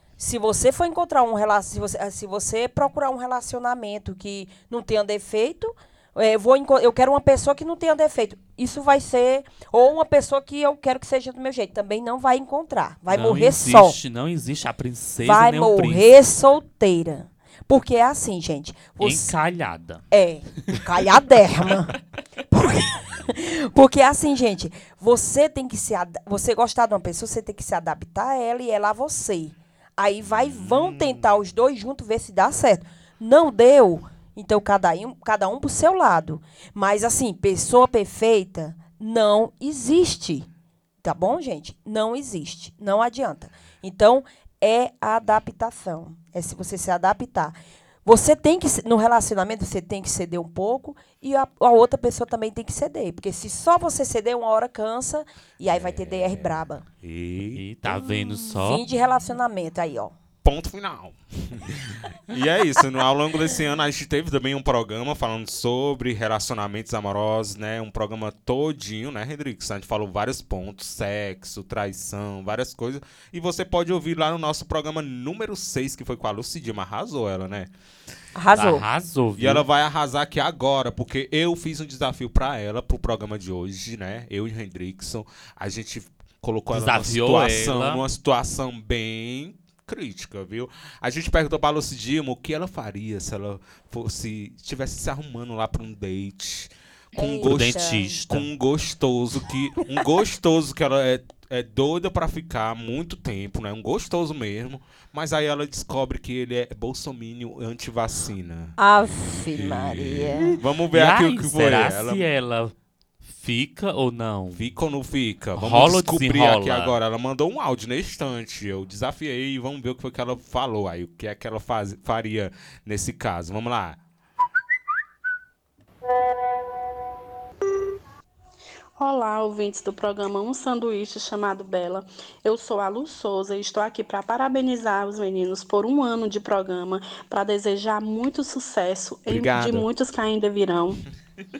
Se você for encontrar um relacionamento, se você, ah, se você procurar um relacionamento que não tenha defeito, eh, eu, vou enco- eu quero uma pessoa que não tenha defeito. Isso vai ser. Ou uma pessoa que eu quero que seja do meu jeito. Também não vai encontrar. Vai Não morrer existe, só. Não existe a princesa Vai nem né, o morrer príncipe. solteira. Porque é assim, gente. Você... Encalhada. É, calhaderma. Porque, porque assim, gente, você tem que se ad- você gostar de uma pessoa, você tem que se adaptar a ela e ela a você. Aí vai Hum. vão tentar os dois juntos ver se dá certo. Não deu, então cada um cada um pro seu lado. Mas assim, pessoa perfeita não existe. Tá bom, gente? Não existe. Não adianta. Então, é a adaptação. É se você se adaptar. Você tem que, se- no relacionamento, você tem que ceder um pouco e a, a outra pessoa também tem que ceder. Porque se só você ceder, uma hora cansa e aí vai ter DR braba. E tá vendo só? Fim de relacionamento aí, ó. Ponto final. E é isso, no- ao longo desse ano a gente teve também um programa falando sobre relacionamentos amorosos, né? Um programa todinho, né, Hendrix? A gente falou vários pontos, sexo, traição, várias coisas. E você pode ouvir lá no nosso programa número 6, que foi com a Lucidima. Arrasou ela, né? Arrasou. Arrasou, E ela vai arrasar aqui agora, porque eu fiz um desafio pra ela pro programa de hoje, né? Eu e o Hendrickson. A gente colocou Desafiou ela numa situação, ela. numa situação bem crítica, viu? A gente perguntou pra Lucy Dima o que ela faria se ela fosse estivesse se arrumando lá pra um date com um Pro gos- dentista. com um gostoso que um gostoso que ela é é doida pra ficar muito tempo, né? Um gostoso mesmo. Mas aí ela descobre que ele é bolsomínio antivacina. Ave Maria. E Vamos ver E aqui aí, o que foi. será Ela se é? ela fica ou não? Fica ou não fica? Vamos Rola ou descobrir desenrola? aqui agora. Ela mandou um áudio na instante. Eu desafiei e vamos ver o que foi que ela falou aí. O que é que ela faz- faria nesse caso. Vamos lá. Olá, ouvintes do programa Um Sanduíche Chamado Bela. Eu sou a Lu Souza e estou aqui para parabenizar os meninos por um ano de programa, para desejar muito sucesso e Obrigado. de muitos que ainda virão.